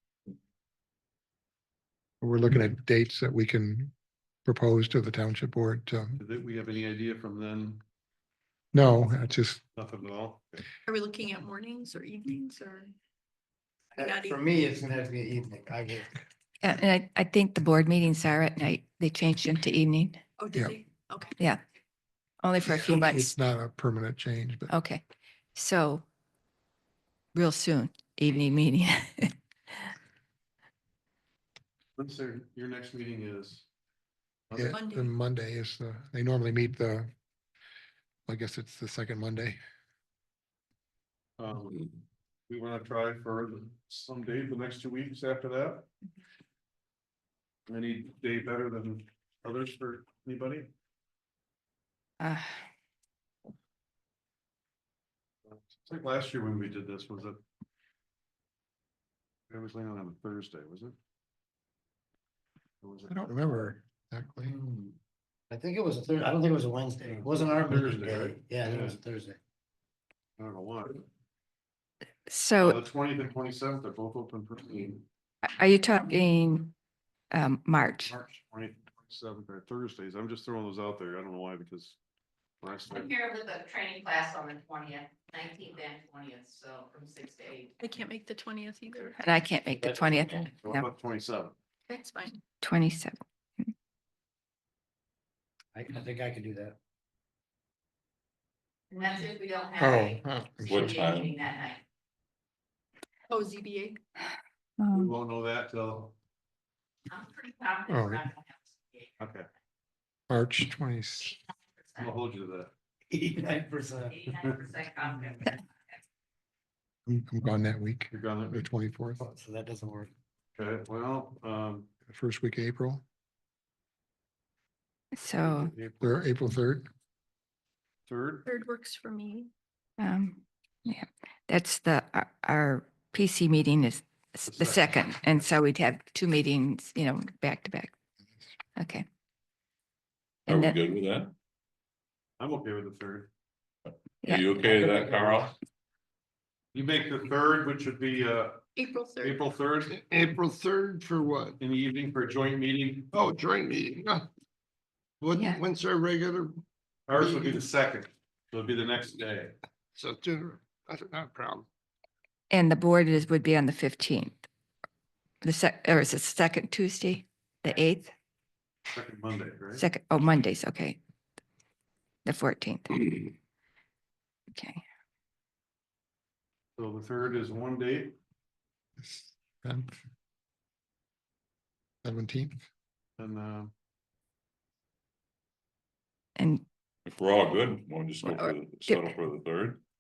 We're looking at dates that we can propose to the township board. to- Did we have any idea from then? No, it's just, Nothing at all. Are we looking at mornings or evenings or? Not Uh, For even- me, it's gonna have to be evening. I will. Yeah, and I, I think the board meetings are at night. They changed them to evening, Oh, Yeah. did they? Okay. yeah. Only for a few months. it's not a permanent change, but Okay, so real soon, evening meeting. When's their- your next meeting is? Oh, yeah, Monday. the Monday is the, they normally meet the, I guess it's the second Monday. Um, we wanna try for some day the next two weeks after that? Any day better than others for anybody? Uh, It's like last year when we did this, was it? It was laying on a Thursday, was it? Or was it? I don't remember exactly. I think it was a Thursday. I don't think it was a Wednesday. It wasn't our meeting Thursday, day. right? Yeah, I think Yeah. it was a Thursday. I don't know why. Uh, So Oh. The twentieth and twenty-seventh, they're both open for me. a- are you talking um, March? March twentieth, twenty-seventh or Thursdays. I'm just throwing those out there. I don't know why, because. when I I'm started- here with a training class on the twentieth, nineteenth and twentieth, so from six to eight. I can't make the twentieth either. And I can't make the That's- 20th, So No. about twenty-seven? That's fine. 27. I, I think I could do that. And that's if we don't have Oh, a huh, I'm ZBA sorry. meeting that night. Oh, ZBA. We Um, won't know that till, I'm pretty confident Oh. we're not gonna have a ZBA. okay, March twenty, I'll hold you to that. Eighty-nine percent. Eighty-nine percent confident. we're not gonna have I'm I'm gone that week, You're gonna, the twenty-fourth, So that doesn't work. okay, well, um. first week of April, So, or April third. Third, Third works for me. um, yeah, that's the, our- our PC meeting is s- The the second. second. And so we'd have two meetings, you know, back to back. Okay. Are And we then, good with that? I'm okay with the third. Yeah. Are you okay with that, Carl? You make the third, which would be, uh, April third. April third April third for what? in the evening for a joint meeting. Oh, joint meeting. huh. What, Yeah. when's our regular, Ours would be the second, so it'd be the next day. so dinner, that's not a problem. and the board is, would be on the 15th. The sec, or is it second Tuesday, the 8th? Second Monday, right? Second, oh, Mondays, okay. The fourteenth, okay. So the third is one date, Seventeenth, and, uh, And, If we're all good, we'll just go for, the- settle for the third.